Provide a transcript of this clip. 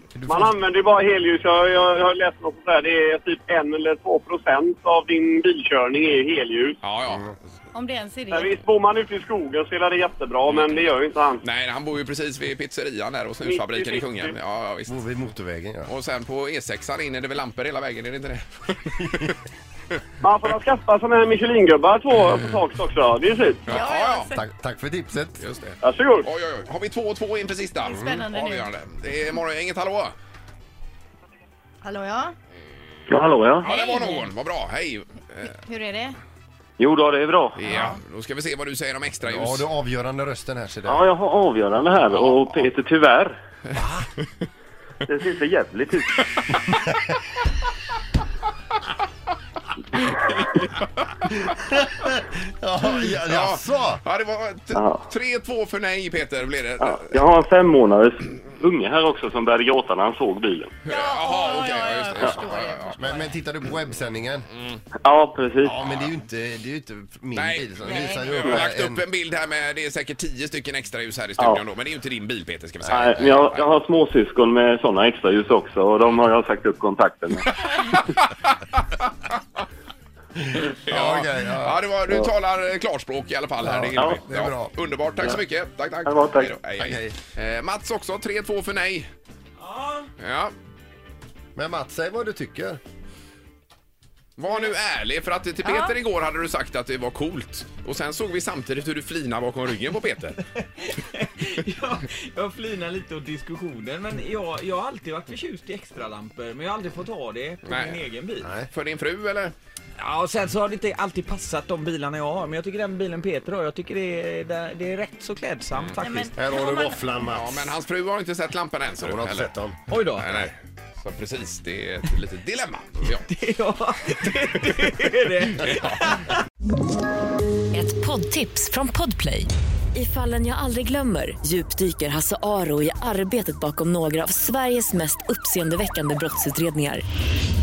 Du Man får... använder ju bara helljus. Jag, jag, jag har läst något sånt där. Det är typ en eller två procent av din bilkörning är helljus. ja, ja. Mm. Om det ens är Men det. visst, bor man ute i skogen så är det jättebra, men det gör ju inte han. Nej, han bor ju precis vid pizzerian där och snusfabriken i Kungälv. Ja, ja, visst. Bor vid motorvägen, ja. Och sen på E6 in är det väl lampor hela vägen, är det inte det? Man får skaffa såna här Michelin-gubbar två på taket också. Det är fint. ja. så- Tack, tack för tipset. Just det. Varsågod. Oj, oj, oj. Har vi två och två inför sista? Mm, Det är spännande nu. Avgörande. Det är morgongänget, hallå! Hallå ja, Ja, hallå ja. Ja, det var Hej. någon. Vad bra. Hej! Eh, hur är det? Jo då, det är bra. Ja, då ska vi se vad du säger om extra ljus. Ja, du har avgörande rösten här ser du. jag har avgörande här och Peter tyvärr. Det ser för jävligt ut. Ja, ja, jaså? Ja, det var t- Ja. 3-2 för nej, Peter, blev det. Jag har en fem månaders unge här också som började gråta när han såg bilen. Jaha, ja, okej. ja, Ja, just det. jag förstår det, jag förstår. Men, men tittar du på webbsändningen? Ja, precis. Ja, men det är ju inte, det är ju inte min Nej, bil. som nej. visar ju Jag upp har lagt upp en- en bild här med, det är säkert 10 stycken extra ljus här i studion då, men det är ju inte din bil Peter ska vi säga. Nej, men jag, jag har småsyskon med sådana extra ljus också och de har jag sagt upp kontakten med. Ja, Ja, okej, ja. ja, det var, du talar eh, klarspråk i alla fall här. det, gillar Ja, vi. det är bra. Underbart, tack så mycket. Tack, tack. Ja, bra, tack. Hej då. Hej, hej. Eh, Mats också, 3-2 för nej. Ja. Men Mats, säg vad du tycker. Var nu ärlig, för att till Peter Ja. igår hade du sagt att det var coolt. Och sen såg vi samtidigt hur du flinade bakom ryggen på Peter. jag, jag flinar lite åt diskussionen, men jag, jag har alltid varit förtjust i extralampor, men jag har aldrig fått ha det på Nej. min egen bil. Nej. För din fru eller? Ja, och sen så har det inte alltid passat de bilarna jag har, men jag tycker den bilen Peter har, jag tycker det är, det, det är rätt så Mm. klädsamt faktiskt. Nej, men- Här har du våfflan Ja, men hans fru har inte sett lampan än. Hon har inte sett dem. Oj då! Nej, nej. Så precis, det är ett litet dilemma. Ja. Ja, det, det är det. Ett poddtips från Podplay. I fallen jag aldrig glömmer djupdyker Hasse Aro i arbetet bakom några av Sveriges mest uppseendeväckande brottsutredningar.